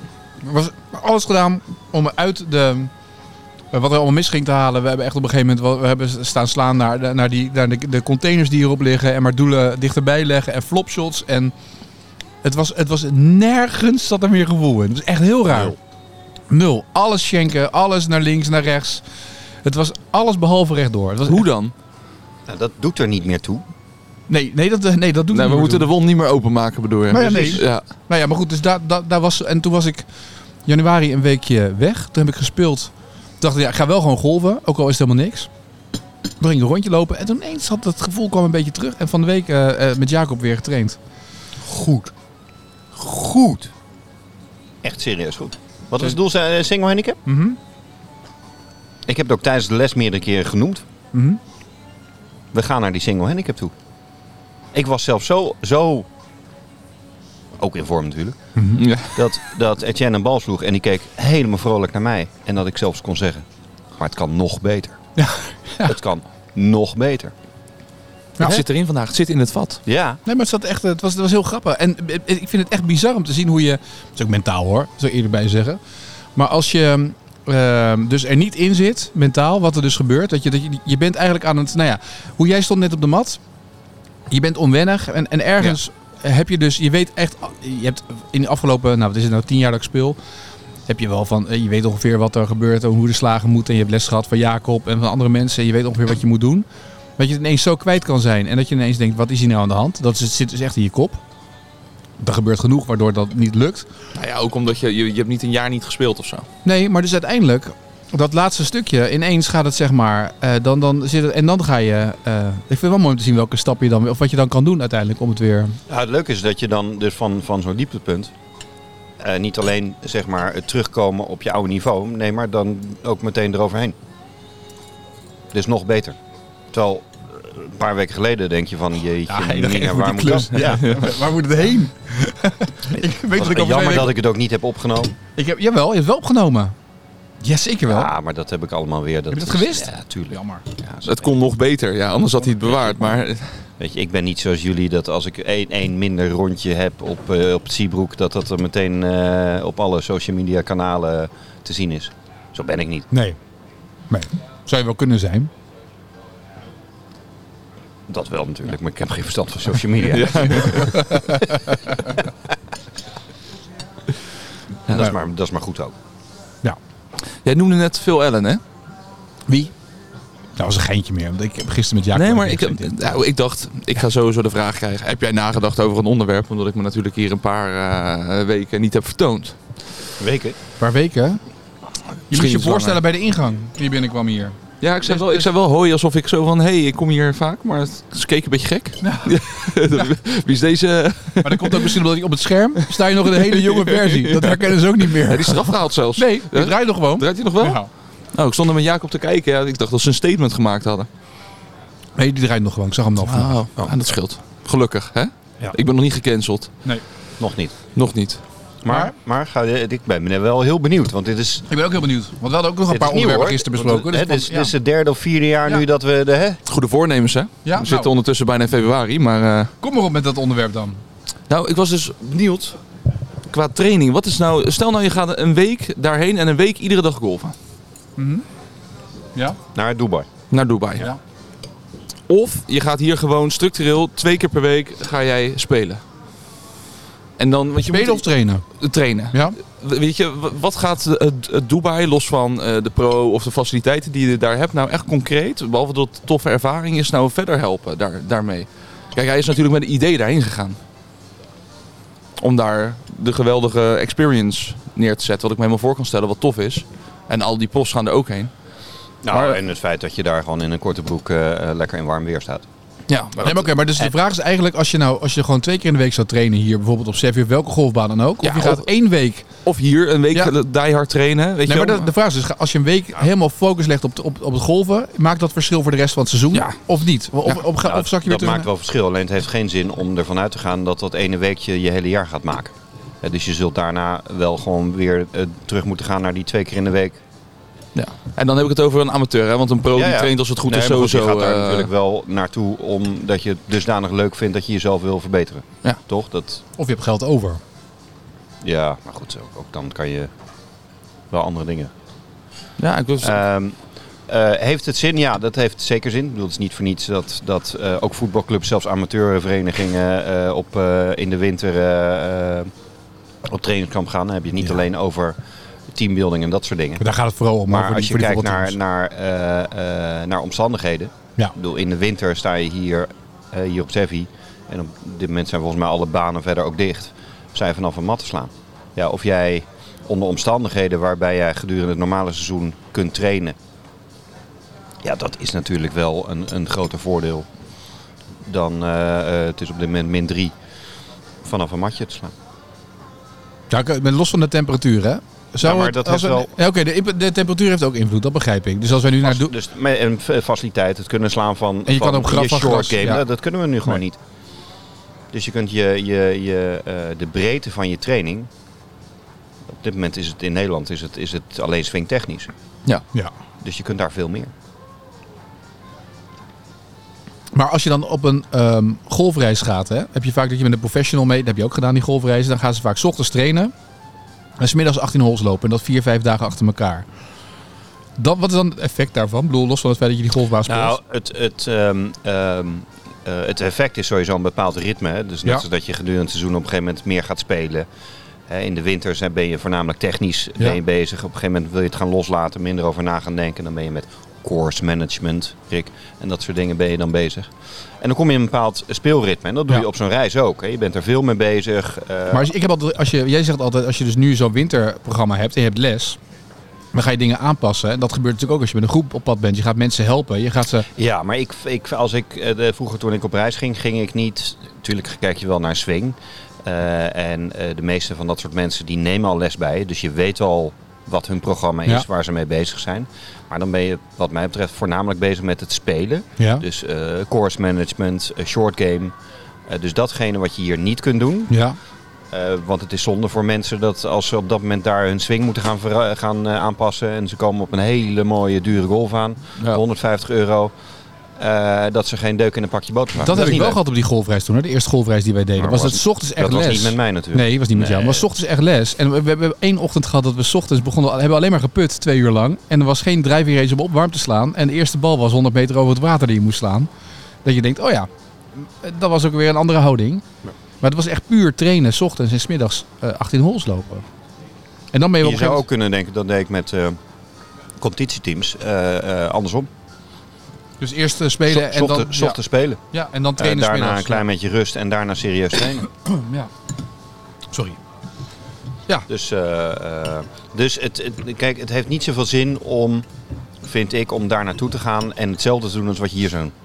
Er was alles gedaan om uit de... eh, Wat er allemaal misging te halen. We hebben echt op een gegeven moment wel- we hebben staan slaan naar, de- naar, die, naar de, de containers die hierop liggen. En maar doelen dichterbij leggen. En flopshots. En het was, het was nergens zat er meer gevoel in. Het was echt heel raar. Nul. Nul. Alles schenken. Alles naar links, naar rechts. Het was alles behalve rechtdoor. Het was Hoe dan? Nou, dat doet er niet meer toe. Nee, nee, dat, nee, dat doet Nee, niet Nou, we meer moeten toe. de wond niet meer openmaken, bedoel je? Nou ja, nee. Precies. Ja. Nou ja, maar goed, dus daar, daar, daar was. En toen was ik januari een weekje weg. Toen heb ik gespeeld. Toen dacht ik, ja, ik ga wel gewoon golven. Ook al is het helemaal niks. Toen ging ik een rondje lopen. En toen ineens had het gevoel kwam een beetje terug. En van de week eh, eh, met Jacob weer getraind. Goed. Goed. Echt serieus goed. Wat is het doel, eh, single handicap? Dus- Mhm. Ik heb het ook tijdens de les meerdere keren genoemd. mhm. We gaan naar die single handicap toe. Ik was zelf zo, zo ook in vorm natuurlijk, Mhm. Ja. Nou, dat, dat Etienne een bal sloeg en die keek helemaal vrolijk naar mij. En dat ik zelfs kon zeggen, maar het kan nog beter. Ja. Het kan nog beter. Nou, het zit erin vandaag. Het zit in het vat. Ja, Nee, maar het, zat echt, het, was, het was heel grappig. En eh, eh, ik vind het echt bizar om te zien hoe je... Dat is ook mentaal hoor, zou ik eerlijk bij zeggen. Maar als je eh, dus er niet in zit, mentaal, wat er dus gebeurt. Dat je, dat je, je bent eigenlijk aan het... Nou ja, hoe jij stond net op de mat. Je bent onwennig. En, en ergens heb je dus... Je weet echt... Je hebt in de afgelopen... Nou, wat is het nou? Tien jaar dat ik speel. Heb je wel van... eh, Je weet ongeveer wat er gebeurt en hoe de slagen moeten. En je hebt les gehad van Jacob en van andere mensen. Je weet ongeveer wat je moet doen. Dat je het ineens zo kwijt kan zijn. En dat je ineens denkt, wat is hier nou aan de hand? Dat is- zit dus echt in je kop. Er gebeurt genoeg waardoor dat niet lukt. Nou ja, ook omdat je, je, je hebt niet een jaar niet gespeeld of zo. Nee, maar dus uiteindelijk, dat laatste stukje, ineens gaat het zeg maar. eh, dan, dan zit het, en dan ga je. eh, ik vind het wel mooi om te zien welke stap je dan. Of wat je dan kan doen uiteindelijk om het weer. Nou, het leuke is dat je dan dus van, van zo'n dieptepunt eh, niet alleen zeg maar het terugkomen op je oude niveau, nee, maar dan ook meteen eroverheen. Dus nog beter. Terwijl eh, een paar weken geleden denk je van jeetje, mina, waar moet dat? Ja. Waar moet het heen? ik weet Was- dat ik al jammer dat ik het ook niet heb opgenomen. Ik heb, jawel, je hebt wel opgenomen. Jazeker wel. Ja, maar dat heb ik allemaal weer. Heb Dat je dat is- gewist? Ja, tuurlijk. Jammer. Ja, zo- Het kon nog beter. Ja, anders had hij het bewaard. Maar Weet je, ik ben niet zoals jullie dat als ik één, één minder rondje heb op, eh, op het Seabrook, dat dat er meteen eh, op alle social media kanalen te zien is. Zo ben ik niet. Nee. Nee. Zou je wel kunnen zijn. Dat wel natuurlijk, maar ik heb geen verstand van social media. Nou, En dat, is maar, dat is maar goed ook. jij noemde net Phil Allen, hè? Wie? Nou, Dat was een geintje meer. Want ik heb gisteren met Jacob... nee, maar ook ik, gezeten. nou, ik dacht, ik ga sowieso de vraag krijgen. Heb jij nagedacht over een onderwerp? Omdat ik me natuurlijk hier een paar eh, weken niet heb vertoond. Weken? Een paar weken. Je moet je voorstellen bij de ingang toen je binnenkwam hier. Ja, ik zei wel, ik zei wel hoi alsof ik zo van, hé, hey, ik kom hier vaak, maar het is keek een beetje gek. Ja. Wie is deze? Maar dat komt ook misschien omdat je op het scherm sta je nog in een hele jonge versie. Dat herkennen ze ook niet Ja, die meer. is eraf gehaald zelfs. Nee, Ja? dat draait nog gewoon. Draait hij nog wel? Ja. Nou, ik stond er met Jacob te kijken. Ja, ik dacht dat ze een statement gemaakt hadden. Nee, die draait nog gewoon. Ik zag hem al. Ah, ah, dat scheelt. Gelukkig, hè? Ja. Ik ben nog niet gecanceld. Nog niet. Nog niet. Maar? Maar, maar ga, ik ben wel heel benieuwd, want dit is... Ik ben ook heel benieuwd. Want we hadden ook nog een dit paar is nieuw, onderwerpen hoor. gisteren Want, besproken. hè, Dus dit, is, van- dit ja. is het derde of vierde jaar Ja. nu dat we... De, hè? Goede voornemens, hè? Ja, we zitten nou. ondertussen bijna in februari, maar... eh, Kom maar op met dat onderwerp dan. Nou, ik was dus benieuwd qua training. Wat is nou... Stel nou, je gaat een week daarheen en een week iedere dag golven. Ja? Naar Dubai. Naar Dubai. Ja. Of je gaat hier gewoon structureel twee keer per week ga jij spelen. En dan... Want je Spelen of moet trainen? trainen. Ja? Weet je, w- wat gaat eh, eh, Dubai, los van eh, de pro of de faciliteiten die je daar hebt, nou echt concreet, behalve dat het toffe ervaring is, nou verder helpen daar, daarmee? Kijk, hij is natuurlijk met een idee daarheen gegaan. Om daar de geweldige experience neer te zetten, wat ik me helemaal voor kan stellen, wat tof is. En al die posts gaan er ook heen. Nou, Maar- en het feit dat je daar gewoon in een korte broek eh, eh, lekker in warm weer staat. Ja, eh, maar Nee, maar, oké, maar dus de vraag is eigenlijk, als je, nou, als je gewoon twee keer in de week zou trainen hier, bijvoorbeeld op Sevier, welke golfbaan dan ook, Ja, of je gaat of- één week... Of hier een week Ja. die hard trainen, weet Nee, je maar wel. de, de vraag is dus, als je een week helemaal focus legt op, de- op, op het golven, maakt dat verschil voor de rest van het seizoen? Ja. Of niet? Of, Ja. of, of, ga- Nou, of zak je weer dat terug? maakt wel verschil. Alleen het heeft geen zin om ervan uit te gaan dat dat ene weekje je hele jaar gaat maken. Eh, dus je zult daarna wel gewoon weer eh, terug moeten gaan naar die twee keer in de week. Ja. En dan heb ik het over een amateur, hè, want een pro Ja, Oh, die ja. traint als het goed Nee, is maar goed, sowieso. Je gaat daar eh, natuurlijk wel naartoe omdat je het dusdanig leuk vindt dat je jezelf wil verbeteren. Ja. Toch? Dat, Of je hebt geld over. ja, maar goed, ook, ook dan kan je wel andere dingen Ja, ik wil... Ehm, eh, heeft het zin? Ja, dat heeft zeker zin. Ik bedoel, het is niet voor niets dat, dat eh, ook voetbalclubs, zelfs amateurverenigingen, eh, op, eh, in de winter eh, eh, op trainingskamp gaan. Dan heb je het niet alleen over teambuilding en dat soort dingen. Maar daar gaat het vooral om. Maar hoor, voor als die- je voor kijkt die naar, voetbalteams. naar, eh, eh, naar omstandigheden. Ja. Ik bedoel, in de winter sta je hier, eh, hier op Sevi. En op dit moment zijn volgens mij alle banen verder ook dicht. Sta je vanaf een mat te slaan. Ja, of jij onder omstandigheden waarbij jij gedurende het normale seizoen kunt trainen. Ja, dat is natuurlijk wel een, een groter voordeel dan eh, eh, het is op dit moment min 3 vanaf een matje te slaan. Ja, ik ben los van de temperatuur, hè? Zou Ja, maar het- dat als heeft we- Ja, Oké, de, imp- de temperatuur heeft ook invloed, dat begrijp ik. Dus als wij nu naar... Doe- Dus met een fa- faciliteit, het kunnen slaan van, En je van kan op graf van short gras, game, ja. dat, dat kunnen we nu gewoon Nee. niet. Dus je kunt je, je, je, eh, de breedte van je training, op dit moment is het in Nederland is het, is het alleen swingtechnisch. Ja. Dus je kunt daar veel meer. Maar als je dan op een ehm, golfreis gaat, hè, heb je vaak dat je met een professional mee, dat heb je ook gedaan, die golfreizen. Dan gaan ze vaak 's ochtends trainen en smiddags 18 holes lopen. En dat vier, vijf dagen achter elkaar. Dan, wat is dan het effect daarvan? Ik bedoel, los van het feit dat je die golfbaan speelt. Nou, het, het, ehm, ehm, eh, het effect is sowieso een bepaald ritme. Hè? Dus net Ja. als dat je gedurende het seizoen op een gegeven moment meer gaat spelen. Hè, in de winter zijn- ben je voornamelijk technisch Ja. ben je bezig. Op een gegeven moment wil je het gaan loslaten, minder over na gaan denken. Dan ben je met course management, Rick, en dat soort dingen ben je dan bezig. En dan kom je in een bepaald speelritme. En dat doe Ja. je op zo'n reis ook. Hè? Je bent er veel mee bezig. eh, maar als je, ik heb altijd, als je, jij zegt altijd, als je dus nu zo'n winterprogramma hebt en je hebt les, dan ga je dingen aanpassen. En dat gebeurt natuurlijk ook als je met een groep op pad bent. Je gaat mensen helpen. Je gaat ze. Ja, maar ik, ik, als ik, eh, de- vroeger toen ik op reis ging, ging ik niet... Natuurlijk kijk je wel naar swing. Eh, en eh, de meeste van dat soort mensen die nemen al les bij. je. Dus je weet al wat hun programma is, Ja. waar ze mee bezig zijn. Maar dan ben je wat mij betreft voornamelijk bezig met het spelen. Ja. Dus eh, course management, eh, short game. Eh, dus datgene wat je hier niet kunt doen. Ja. Eh, want het is zonde voor mensen dat als ze op dat moment daar hun swing moeten gaan, vera- gaan eh, aanpassen. En ze komen op een hele mooie dure golf aan. Ja. 150 euro. eh, dat ze geen deuk in een pakje boter vragen. Dat heb is ik niet wel leuk. gehad op die golfreis toen. Hè? De eerste golfreis die wij deden. Maar was was- het 's ochtends echt Dat was les. niet met mij natuurlijk. Nee, was niet met jou. Nee. Maar 's ochtends echt les. En we, we hebben één ochtend gehad dat we 's ochtends begonnen. Hebben we alleen maar geput, twee uur lang. En er was geen driving race om op warm te slaan. En de eerste bal was 100 meter over het water die je moest slaan. Dat je denkt, oh ja, dat was ook weer een andere houding. Maar het was echt puur trainen, 's ochtends en 's middags eh, 18 holes lopen. En dan ben je, Je op een zou gegeven ook kunnen denken, dat deed ik met eh, competitieteams. eh, eh, andersom. moment- Dus eerst eh, spelen en Zochten dan, ja, spelen. Eh, ja, en dan trainen. 's daarna middags. een klein beetje rust en daarna serieus trainen. Ja. Sorry. Ja. Dus, eh, eh, dus het, het- kijk, het heeft niet zoveel zin om, vind ik, om daar naartoe te gaan en hetzelfde te doen als wat je hier zo doet.